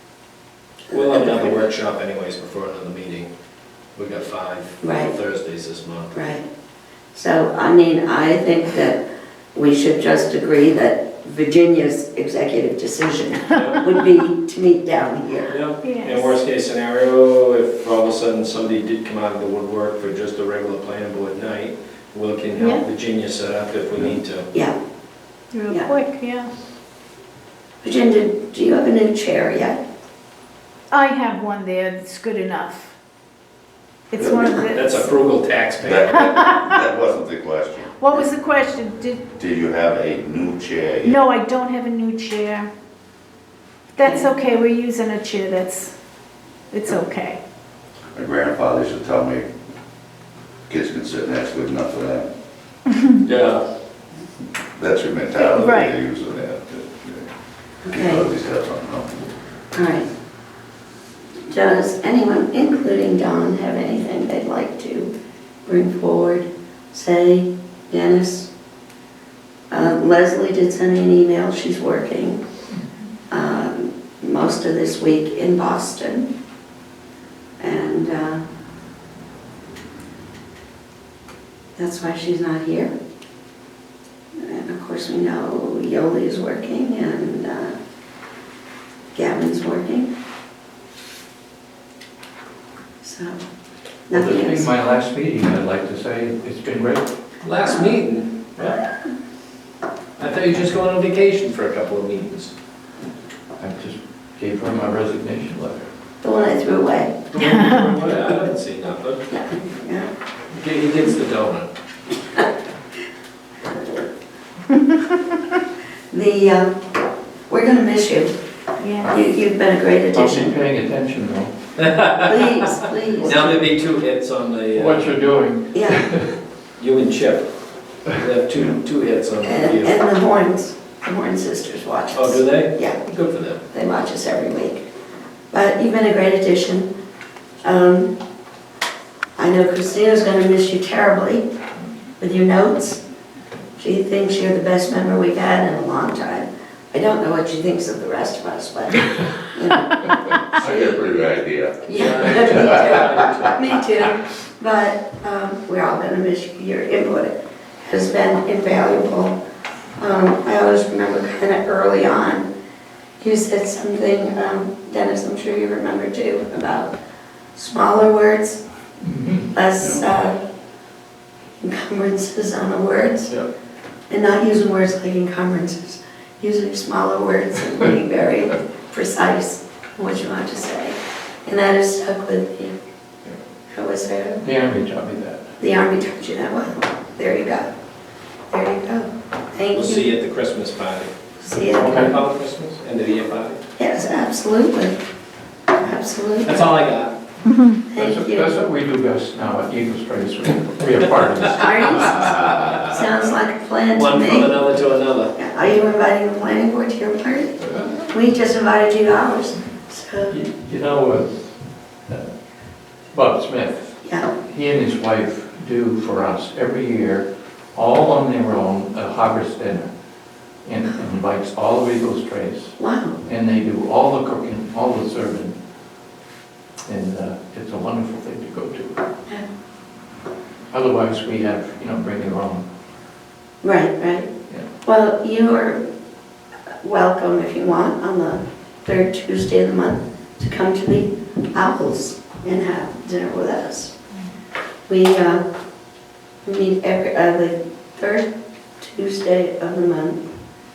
We'll have another workshop anyways before another meeting. We've got five Right. Thursdays this month. Right. So, I mean, I think that we should just agree that Virginia's executive decision would be to meet down here. Yeah, in Yes. worst case scenario, if all of a sudden somebody did come out of the woodwork for just a regular planning board night, we can help Yeah. Virginia set up if we need to. Yeah. Real Yeah. quick, yeah. Virginia, do you have a new chair yet? I have one there, it's good enough. It's one of That's a the, frugal That, taxpayer. that, that wasn't the question. what was the question? Did, Do you have a new chair? yet? no, I don't have a new chair. That's okay, we're using a chair that's, it's okay. My grandfather used to tell me, kids can sit next good enough for them. Yeah. That's your mentality Right. they use in that. Okay. These guys don't know. All right. Does anyone, including Don, have anything they'd like to bring forward? Say, Dennis? Uh, Leslie did send me an email, she's working um, most of this week in Boston. And uh, that's why she's not here. And of course, we know Yoli is working and uh, Gavin's working. So, Well, nothing This being else. my last meeting, I'd like to say it's been great. Last meeting? I thought you were just going on vacation for a couple of meetings. I just gave her my resignation letter. The one I threw away. Yeah, I didn't see nothing. Yeah. Get- He gets the donut. The, uh, we're gonna miss you. Yeah. You, you've been a great I'll be addition. paying attention though, Please, please. Oh, Now there'll be two hits on the, what uh, you're doing. Yeah, you and Chip. They have two, two hits on and, you. and the Horns, the Horn sisters watch us. Oh, do they? Yeah, Good for them. they watch us every week. But you've been a great addition. Um, I know Christina's gonna miss you terribly with your notes. She thinks you're the best member we've had in a long time. I don't know what she thinks of the rest of us, but, you know, I get a pretty good idea. yeah. Me too, but um, we're all gonna miss you. your input. Has been invaluable. Um, I always remember kind of early on, you said something, um, Dennis, I'm sure you remember too, about smaller words, less uh, encumbrances on the words, Yeah. and not using words like encumbrances, using smaller words and being very precise in what you want to say. And that has stuck with me. I was there. The Army taught me that. The army taught you that well. There you go. There you go. Thank We'll you. see you at the Christmas party. See you. Okay. About Christmas, end of the year party. Yes, absolutely. Absolutely. That's all I got. That's Thank what- That's you. what we do best now at Eagle Straits, we we are partners. Parties? Sounds like a plan to One from me. another to another. Are you inviting the planning board to your party? We just invited you to ours, so, You you know, uh, uh, Bob Smith, yeah. he and his wife do for us every year, all on their own, a harvest dinner. And invites all of Eagle Straits Wow, and they do all the cooking, all the serving. And uh, it's a wonderful thing to go to. Yeah. Otherwise, we have, you know, bring your own. right, right. Yeah. Well, you are welcome if you want on the third Tuesday of the month to come to the Owls and have dinner with us. We uh, meet every, uh, the third Tuesday of the month.